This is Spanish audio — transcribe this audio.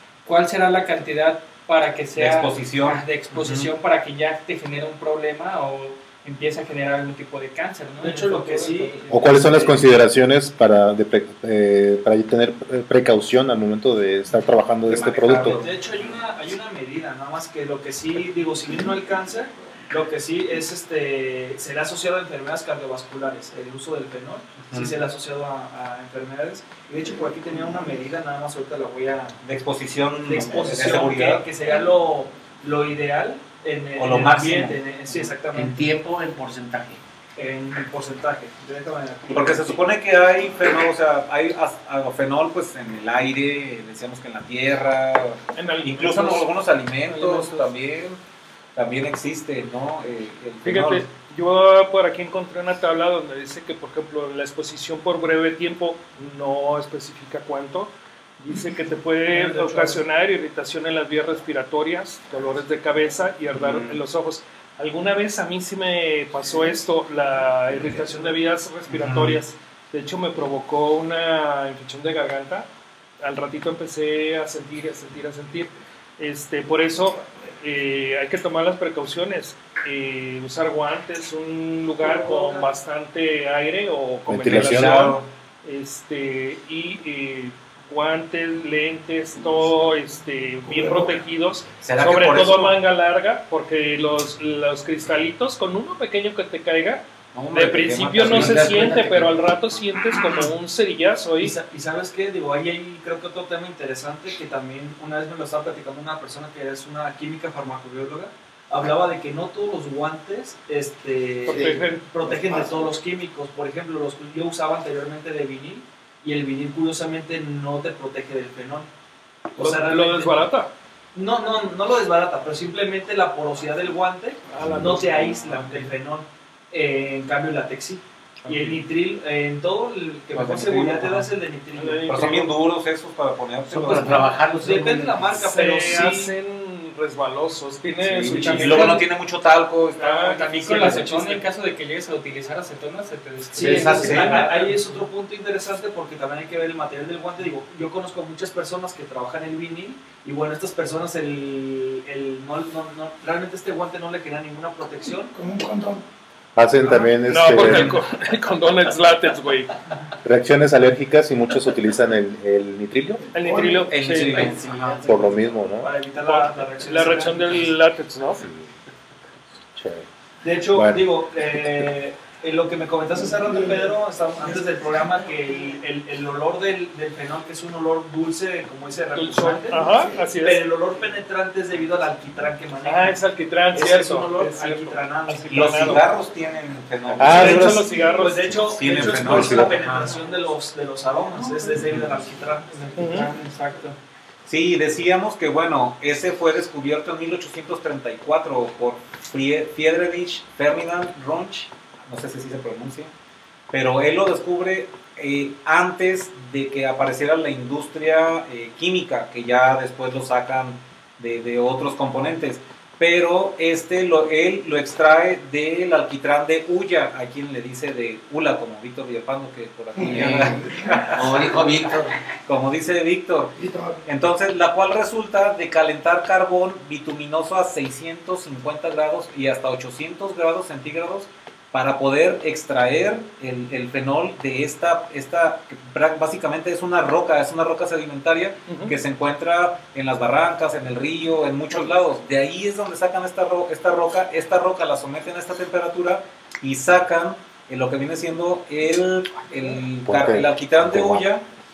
¿cuál será la cantidad para que de sea... exposición. Ah, de exposición para que ya te genere un problema o empiece a generar algún tipo de cáncer, ¿no? De hecho, lo que sí- ¿O cuáles son las consideraciones para, de pre- eh, para tener eh, precaución al momento de estar trabajando de, De este manejarlo. producto? De hecho, hay una, hay una medida, nada más que lo que sí, digo, si bien no hay cáncer, lo que sí es este, se le ha asociado a enfermedades cardiovasculares, el uso del fenol, sí Ujú. se le ha asociado a, a enfermedades. Y de hecho, por aquí tenía una medida, nada más ahorita la voy a. de exposición, de Mm, de exposición, que, seguridad. que sería lo, lo ideal en el, O lo en el máximo. Mm. ambiente, en el- sí, En exactamente, tiempo, en porcentaje. en, el porcentaje. De esta manera. Porque se supone que hay fenol, o sea, hay as- a- fenol pues en el aire, decíamos que en la tierra, En algún- incluso en algunos alimentos Alimentos. también, también existe, ¿no? Eh, el fenol. Fíjate, yo por aquí encontré una tabla donde dice que, por ejemplo, la exposición por breve tiempo no especifica cuánto. Dice que te puede ocasionar irritación en las vías respiratorias, dolores de cabeza y ardor en los ojos. Alguna vez a mí sí me pasó esto, la irritación de vías respiratorias. De hecho, me provocó una infección de garganta. Al ratito empecé a sentir, a sentir, a sentir. Este, por eso eh, hay que tomar las precauciones, eh, usar guantes, un lugar con bastante aire o con Ventilación. ventilación, este, y eh, guantes, lentes, todo este, bien protegidos, ¿Será que sobre por todo eso? manga larga, porque los, los cristalitos con uno pequeño que te caiga, No, hombre, de qué principio maravilla. no se das cuenta siente, que- pero al rato sientes como un cerillazo Y, y sa- y sabes qué, digo, ahí hay creo que otro tema interesante que también una vez me lo estaba platicando una persona que es una química farmacobióloga, hablaba de que no todos los guantes este, protegen. protegen de todos los químicos. Por ejemplo, los que yo usaba anteriormente de vinil y el vinil curiosamente no te protege del fenol. O sea, Lo- lo realmente- desbarata. No, no, no lo desbarata, pero simplemente la porosidad del guante no te aísla del fenol. Eh, en cambio, el látex sí. Y el nitril, eh, en todo el que Los mejor de seguridad te nitrilo, da es el de nitrilo. Pero son bien duros esos para ponerse. pues, Son para trabajarlos. Depende de la marca, pero se sí. hacen resbalosos, tiene su y chance. luego no tiene mucho talco, está Ah, canijo. Y con la acetona, en caso de que llegues a utilizar acetona, se te Sí, destruye. es así. entonces, Ah, ahí, ahí es otro punto interesante porque también hay que ver el material del guante. Digo, yo conozco muchas personas que trabajan el vinil y bueno, estas personas el, el- no- no- no- realmente este guante no le genera ninguna protección. Como un condón. Hacen también No, este, porque el, con- el condón es látex, güey. reacciones alérgicas y muchos utilizan el, el nitrilio El nitrilo. El sí. nitrilo. Ajá. por lo mismo, ¿no? Para evitar la, la reacción. La reacción del látex, ¿no? Chévere. De hecho, Bueno. digo, eh, en lo que me comentaste hace rato, Pedro, hasta antes del programa, que el, el- el olor del, del fenol, que es un olor dulce, como dice, Dulzón. repugnante, Ajá, así pero es. el olor penetrante es debido al alquitrán que maneja. Ah, es alquitrán, Ese cierto. es un olor es cierto. alquitranado. Los Alquitranado. cigarros tienen fenol. Ah, de hecho, los- los cigarros. Pues de hecho, de Tienen hecho es fenol, por sí. la penetración de los, de los aromas, es desde el alquitrán. Exacto. Sí, decíamos que bueno, ese fue descubierto en 1834 por Frie- Friedrich Ferdinand Ronch, no sé si así se pronuncia, pero él lo descubre eh, antes de que apareciera la industria eh, química, que ya después lo sacan de, de otros componentes. Pero este lo, él lo extrae del alquitrán de Ulla, a quien le dice de Ula, como Víctor Villapando, que por aquí anda, Como dijo Víctor. como dice Víctor. Y todo. Entonces, la cual resulta de calentar carbón bituminoso a 650 grados y hasta 800 grados centígrados para poder extraer el, el fenol de esta, esta, que prá- básicamente es una roca, es una roca sedimentaria Ujú. que se encuentra en las barrancas, en el río, en muchos lados. De ahí es donde sacan esta, ro- esta roca, esta roca la someten a esta temperatura y sacan eh, lo que viene siendo el, el, Ponte- car- el alquitrán de ponte guapo. olla